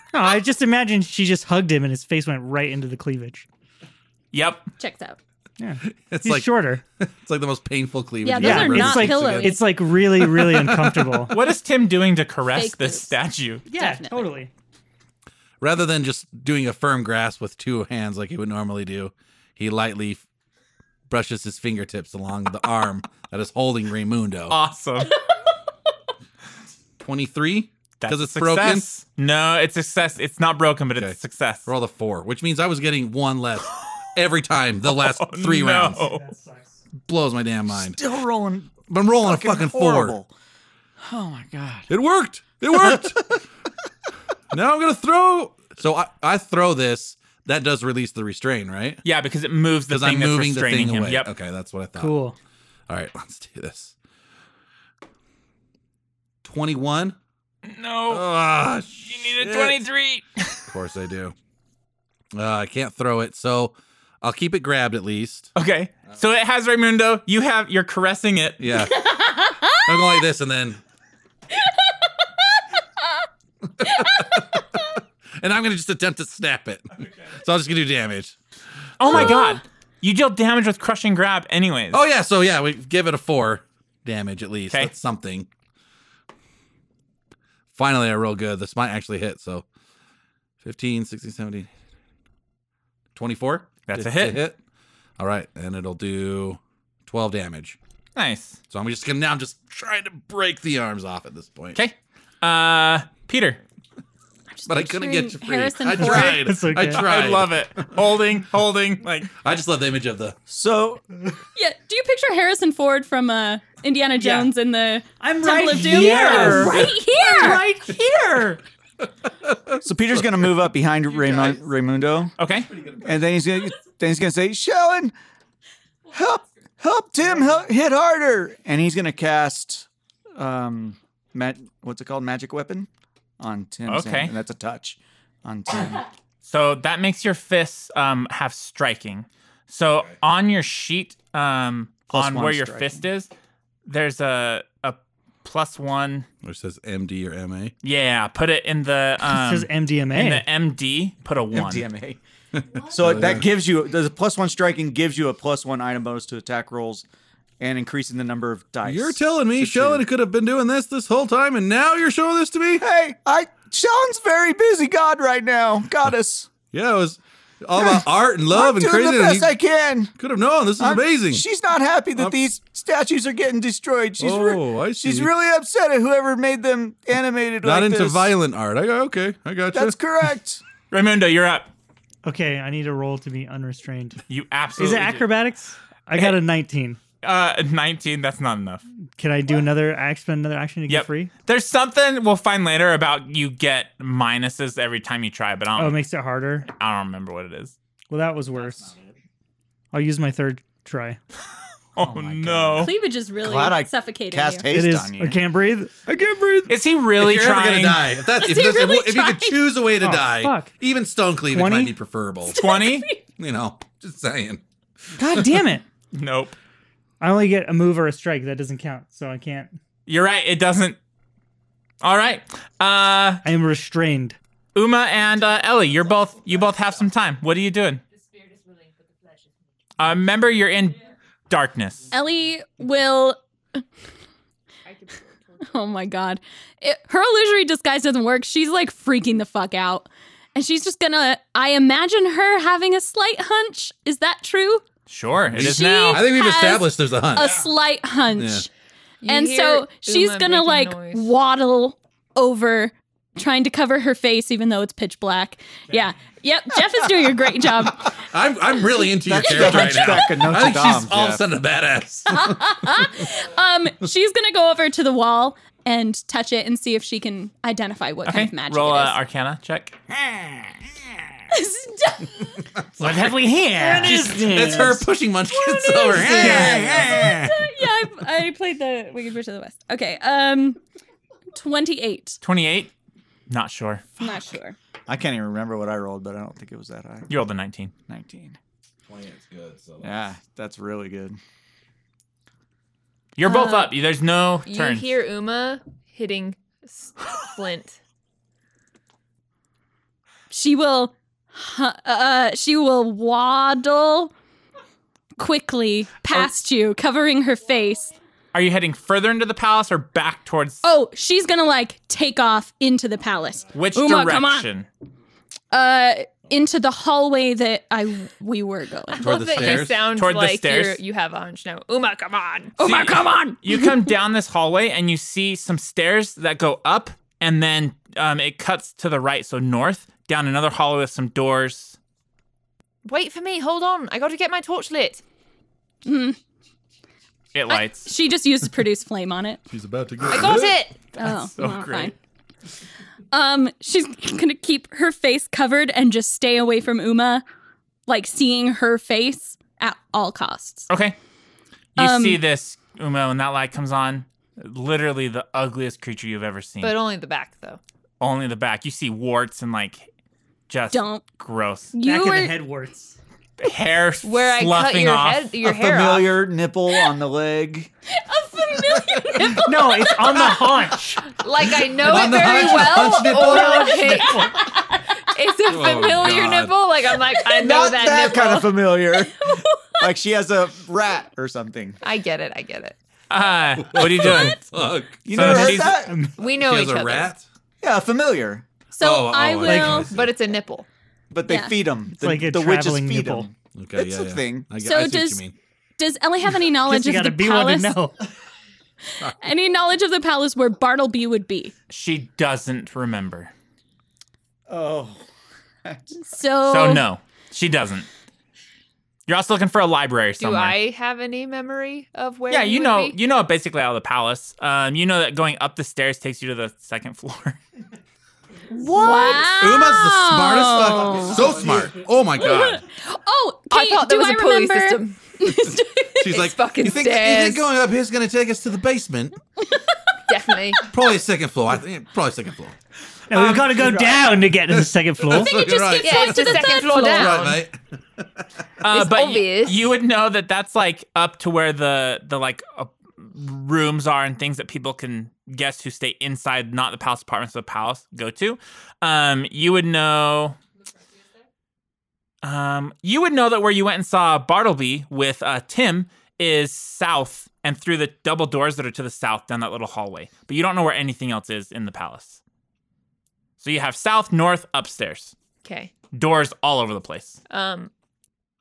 No, I just imagine she just hugged him and his face went right into the cleavage. Yep. Checks out. Yeah. It's He's like shorter. it's like the most painful cleavage. Yeah, I've those Yeah, ever are heard. it's not like- pillowy. It's like really, really uncomfortable. What is Tim doing to caress Fake this boobs. statue? Yeah, Definitely. totally. Rather than just doing a firm grasp with two hands like he would normally do, he lightly f- brushes his fingertips along the arm that is holding Uh, Raymundo. Awesome. Twenty three That's because it's a broken. success. No, it's success. It's not broken, but it's Okay. a success. Roll the four, which means I was getting one less every time the last Oh, three rounds. no. Blows my damn mind. still rolling. But I'm rolling a fucking four. horrible. Oh my god! It worked. It worked. now I'm gonna throw. So I, I throw this. That does release the restrain, right? Yeah, because it moves the Because thing I'm that's moving the restraining thing him. away. Yep. Okay, that's what I thought. Cool. All right, let's do this. Twenty-one. No, Ah, you needed shit. 23. Of course I do. Uh, I can't throw it, so I'll keep it grabbed at least. Okay. So it has Raimundo. You have you're caressing it. Yeah. I'm going like this and then. and I'm going to just attempt to snap it. So I'm just going to do damage. Oh my god. You deal damage with crushing grab anyways. Oh, yeah. So, yeah, we give it a four damage at least. Okay. That's something. Finally, I roll good. This might actually hit. So 15, 16, 17, 24. That's a Did it hit. hit. All right. And it'll do 12 damage. Nice. So I'm just going to now I'm just trying to break the arms off at this point. Okay. Uh Peter. but I couldn't picturing get you free. Harrison I Ford. tried. It's okay. I tried. I love it. Holding, holding, like I just love the image of the. So Yeah. Do you picture Harrison Ford from uh, Indiana Jones in the I'm Temple right of Doom? here. Right here. right here. so Peter's gonna move up behind Raymu- Raymundo, Okay. and then he's gonna then he's gonna say, "Shellen, help, help Tim, help, hit harder!" And he's gonna cast, um, ma- what's it called, magic weapon, on Tim. Okay. and that's a touch on Tim. So that makes your fists um have striking. So on your sheet, um Plus on one where your striking. fist is, there's a a plus one. Which says MD or MA. Yeah, put it in the um says MDMA. in the MD, put a one. MDMA. Oh, so that gives you the plus one striking gives you a plus one item bonus to attack rolls, and increasing the number of dice. You're telling me to Sheldon shoot. could have been doing this this whole time, and now you're showing this to me? Hey, I Sean's very busy god right now. Goddess. Yeah, it was all about art and I'm love and doing crazy. the and best he I can. could have known this is I'm- amazing. She's not happy that I'm- these statues are getting destroyed. She's re- Oh, I she's see. really upset at whoever made them animated Not like into this. violent art. I got okay. I got That's you. correct. Raimundo, you're up. Okay, I need a roll to be unrestrained. You Is absolutely it acrobatics? I got a 19. Uh, 19. That's not enough. Can I do another action? Another action to get Yep. free? There's something we'll find later about you get minuses every time you try, but I Oh, it don't, makes it harder. I don't remember what it is. Well, that was worse. I'll use my third try. Oh, my no. Cleavage is really Glad I suffocating Cast you. haste it is. on I you. can't breathe. I can't breathe. Is he really if you're ever trying? gonna die, if that, if, he this, if- really if, you could trying? choose a way to Oh, die, fuck. even stone cleavage 20? might be preferable. 20? you know, just saying. God damn it! nope. I only get a move or a strike. That doesn't count, so I can't. You're right. It doesn't. All right. Uh, I am restrained. Uma and uh, Ellie, you're both you both have some time. What are you doing? Uh, remember, you're in darkness. Ellie will. oh my god, it, her illusory disguise doesn't work. She's like freaking the fuck out, and she's just gonna. I imagine her having a slight hunch. Is that true? Sure, it is She- now. I think we've Has established there's a hunt. A slight hunch, You and hear so she's Uma making gonna like noise. waddle over, trying to cover her face, even though it's pitch black. Yeah. Yep, Jeff is doing a great job. I'm I'm really into your That's the character right now. Hunchback of Notre I think she's Dame, all of a Jeff. sudden a badass. Um, she's gonna go over to the wall and touch it and see if she can identify what kind Okay, of magic roll it uh, is. Arcana check. Ah. Stop. What have we here? That's her pushing munchkins over. Yeah. yeah, I, I played the Wicked Witch of the West. Okay, um, twenty-eight. Twenty-eight. Not sure. Not sure. I can't even remember what I rolled, but I don't think it was that high. You rolled a nineteen. 19. good. So Yeah, that's really good. You're both Uh, up. There's no You turn. hear Uma hitting s- Flint. She will. hu- Uh, she will waddle quickly past you, covering her face. Are you heading further into the palace or back towards Oh, she's gonna like take off into the palace, which Uma, come on. direction? uh, into the hallway that I we were going. Toward the That you stairs. sound Toward the like stairs? You're, you have a hunch now. Uma, come on. Uma, come on! you come down this hallway and you see some stairs that go up, and then um, it cuts to the right, so north, down another hallway with some doors. Wait for me. Hold on. I got to get my torch lit. It lights. She just used produce flame on it. She's about to I got it. Oh, so well, great. fine. Um, she's gonna keep her face covered and just stay away from Uma, like seeing her face at all costs. okay. You Um, see this, Uma, when that light comes on. Literally the ugliest creature you've ever seen. But only the back, though. Only the back. You see warts and like just Don't gross you were warts. hair Where I cut sloughing your off. head, your a hair familiar nipple on the leg. a familiar nipple? No, it's on the haunch. off. Like I know On it the very hunch- well. hunch nipple? or it- it's a familiar God. nipple. Like I'm like I know Not that, nipple. kind of familiar. like she has a rat or something. I get it. I get it. Uh, what are you doing? Fuck. You So never heard she's- that? Mm. We She know has each a other, rat. Yeah, familiar. So Oh, oh, I I will. see. but it's a nipple. But they Yeah. feed them. The, like a the witches traveling feed nipple. them. Okay, It's yeah, a yeah. thing. I, get- So I see what does- you mean. Does Ellie have any knowledge You of gotta the be palace? one to know. Any knowledge of the palace where Bartleby would be? She doesn't remember. Oh. So, Oh. So no, she doesn't. You're also looking for a library Do somewhere. I have any memory of where? yeah, he you would know, be? you know basically out of the palace. Um, you know that going up the stairs takes you to the second floor. What? Wow. Uma's the smartest fuck. So smart. Oh my god. Oh, I Kate, thought there do was I a pulley remember? system. She's It's like, fucking you think, you stairs. think going up here's gonna take us to the basement? Definitely. Probably second floor. I think probably second floor. No, we've got to go down to get to the second floor. It just right. keeps Yeah, going it's to the the second third floor down. Right, mate. Uh, It's but you- obvious. You, would know that that's like up to where the the like uh, rooms are and things that people can guess who stay inside, not the palace apartments, the palace go to. Um, you would know. Um, you would know that where you went and saw Bartleby with uh, Tim is south and through the double doors that are to the south down that little hallway. But you don't know where anything else is in the palace. So you have south, north, upstairs, Okay. doors all over the place. Um,